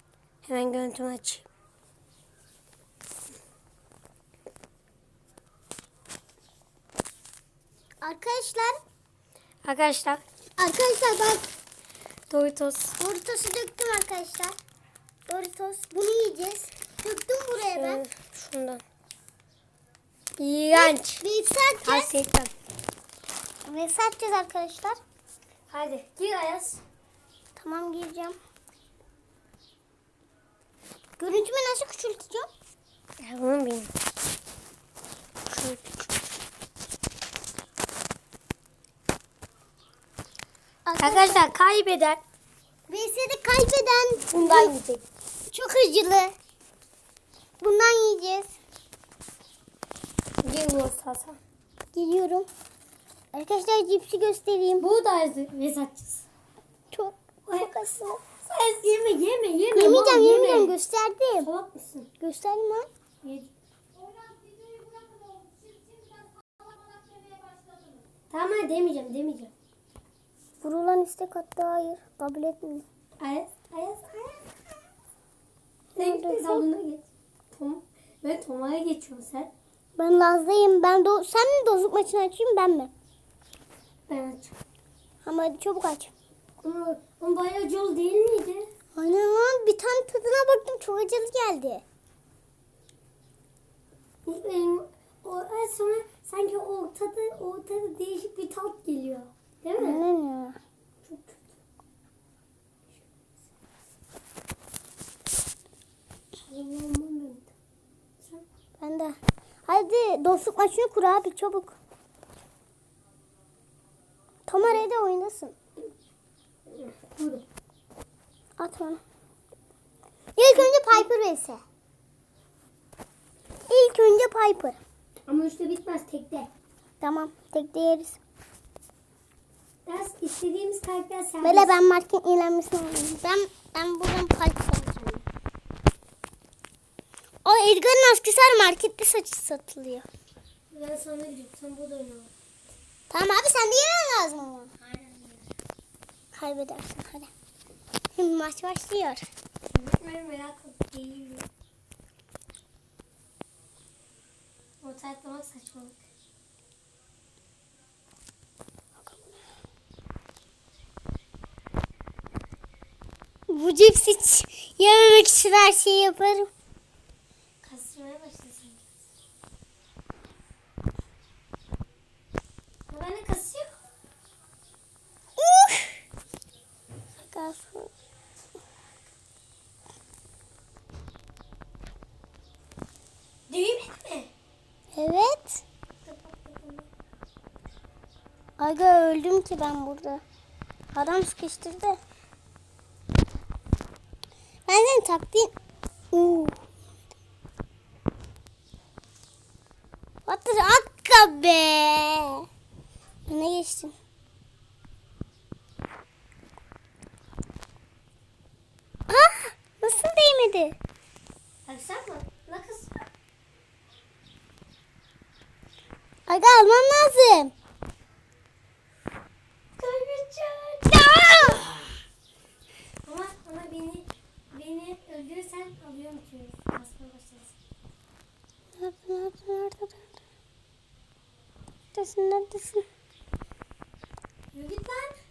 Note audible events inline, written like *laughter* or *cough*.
Hemen görüntümü açayım. Arkadaşlar, Arkadaşlar arkadaşlar bak Doritos. Doritos'u döktüm arkadaşlar. Doritos bunu yiyeceğiz. Döktüm buraya ben. Şundan. İğrenç. Ve satacağız. Hasretten. Ve satacağız arkadaşlar. Hadi gir Ayaz. Tamam gireceğim. Görüntümü nasıl küçülteceğim? Ya bunu bilmiyorum. Şöyle Arkadaşlar kaybeden VS'de kaybeden bundan yiyecek. çok acılı. Bundan yiyeceğiz. Bu sasa. Geliyorum. Arkadaşlar cipsi göstereyim. Bu da ve acılı. Sen yeme yeme yeme. Yemeyeceğim yemeyeceğim gösterdim. Salak mısın? Gösterdim. Ye. Tamam demeyeceğim demeyeceğim. Vurulan istek attı hayır. Kabul etmiyor. Ayaz Ayaz Ayaz. Sen Neredesin? salona geç. Tom. Ben Toma'ya geçiyorum sen. Ben Laz'dayım. Ben do sen mi dozluk maçını açayım ben mi? Ben açayım. Ama hadi çabuk aç. Ama bayağı yol değil miydi? Aynen lan bir tane tadına baktım çok acılı geldi. Benim, o, sonra sanki o tadı, o tadı değişik bir tat geliyor. Değil mi? Aynen ya. Çok kötü. Ben. De. Hadi dostluk maçını kur abi çabuk. Tom araya da oynasın. At bana. İlk önce Piper vs. İlk önce Piper. Ama işte bitmez tekte. Tamam tekte yeriz. Ders istediğimiz karakter serbest. Böyle ben market ilerlemesini alayım. Ben, ben buradan Piper alacağım. O Edgar'ın askısı var markette saçı satılıyor. Ben sana gidiyorum. Sen burada oyna. Tamam abi sen de yemen lazım ama. Kaybedersin hadi. Şimdi *laughs* maç başlıyor. Ben merak değilim. Orta atlamak saçmalık. Bu cips hiç yememek için her şeyi yaparım. Kasırmaya başlasın. Ama bende kasıyor. Uh! Kalsın. Düğmedi mi? Evet. Aga öldüm ki ben burada. Adam sıkıştırdı. Ben senin taktiğin... Uh. Batır akka be. Öne geçtim. Ah! Nasıl değmedi? Baksak mı? La kasıyor. Aga almam lazım. Ama, ama beni beni öldürürsen alıyorum ki. Kasmaya başlasın. Nerede, nerede, nerede, nerede? Neredesin, neredesin? Yürü git lan.